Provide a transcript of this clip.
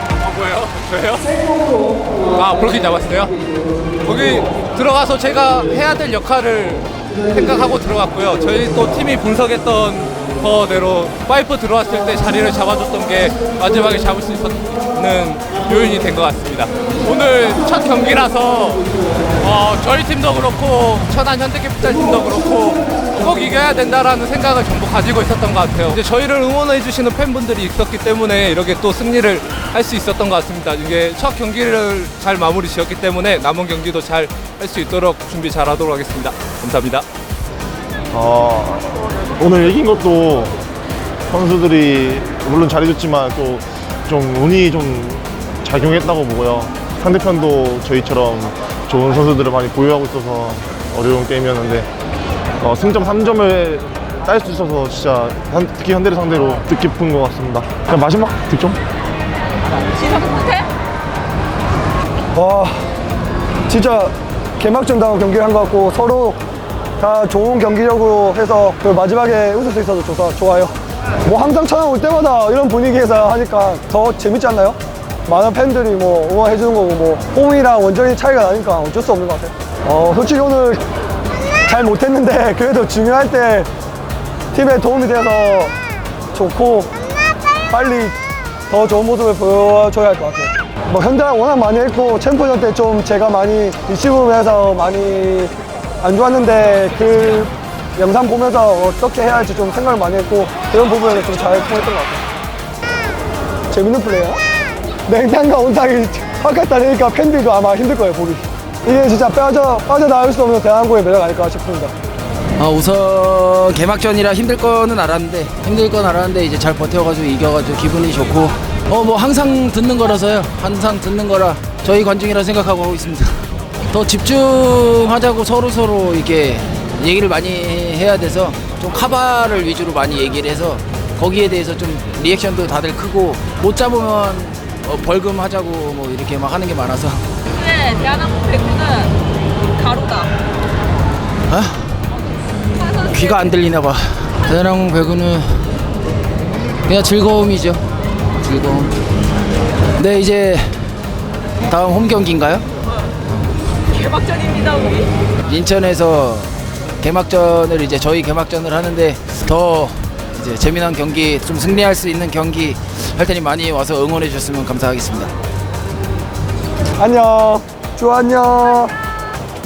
아 브로킹 잡았어요? 거기 들어가서 제가 해야 될 역할을 생각하고 들어갔고요. 저희 또 팀이 분석했던 거대로 파이프 들어왔을 때 자리를 잡아줬던 게 마지막에 잡을 수 있었는 요인이 된 것 같습니다. 오늘 첫 경기라서 어, 저희 팀도 그렇고 천안 현대캐피탈 팀도 그렇고 꼭 이겨야 된다라는 생각을 전부 가지고 있었던 것 같아요. 이제 저희를 응원해 주시는 팬분들이 있었기 때문에 이렇게 또 승리를 할 수 있었던 것 같습니다. 이게 첫 경기를 잘 마무리 지었기 때문에 남은 경기도 잘 할 수 있도록 준비 잘 하도록 하겠습니다. 감사합니다. 어, 오늘 이긴 것도 선수들이 물론 잘해줬지만 또 좀 운이 좀 작용했다고 보고요. 상대편도 저희처럼 좋은 선수들을 많이 보유하고 있어서 어려운 게임이었는데 어, 승점 3점을 딸 수 있어서 진짜 현- 특히 현대를 상대로 뜻깊은 것 같습니다. 그냥 마지막 득점? 지성 못해? 와 진짜 개막전 다운 경기를 한 것 같고 서로 다 좋은 경기력으로 해서 그 마지막에 웃을 수 있어서 좋아, 좋아요. 뭐 항상 천안 올 때마다 이런 분위기에서 하니까 더 재밌지 않나요? 많은 팬들이 뭐 응원해 주는 거고 뭐 홈이랑 원정이 차이가 나니까 어쩔 수 없는 것 같아요. 어 솔직히 오늘 잘 못했는데 그래도 중요할 때 팀에 도움이 돼서 좋고 빨리 더 좋은 모습을 보여줘야 할 것 같아요. 뭐 현대랑 워낙 많이 했고 챔피언 때 좀 제가 많이 리시브에서 많이 안 좋았는데 그 영상 보면서 어떻게 해야 할지 좀 생각을 많이 했고 그런 부분에서 좀잘 통했던 것 같아요. 재밌는 플레이야? 냉탕과 온탕이 확 다르니까 팬들도 아마 힘들 거예요 보기. 이게 진짜 빠져 빠져나올 수 없는 대한민국의 매력 아닐까 싶습니다. 아, 우선 개막전이라 힘들 거는 알았는데 힘들 건 알았는데 이제 잘 버텨가지고 이겨가지고 기분이 좋고. 어 뭐 항상 듣는 거라서요. 항상 듣는 거라 저희 관중이라 생각하고 하고 있습니다. 더 집중하자고 서로 서로 이렇게 얘기를 많이 해야 돼서 좀 카바를 위주로 많이 얘기를 해서 거기에 대해서 좀 리액션도 다들 크고 못 잡으면 어, 벌금 하자고 뭐 이렇게 막 하는 게 많아서 근데 대한항공 배구는 가로다. 아 귀가 안 들리나 봐. 대한항공 배구는 그냥 즐거움이죠. 즐거움. 네 이제 다음 홈 경기인가요? 개막전입니다 우리. 인천에서 개막전을 이제 저희 개막전을 하는데 더 이제 재미난 경기 좀 승리할 수 있는 경기 할 테니 많이 와서 응원해 주셨으면 감사하겠습니다. 안녕. 좋아 안녕.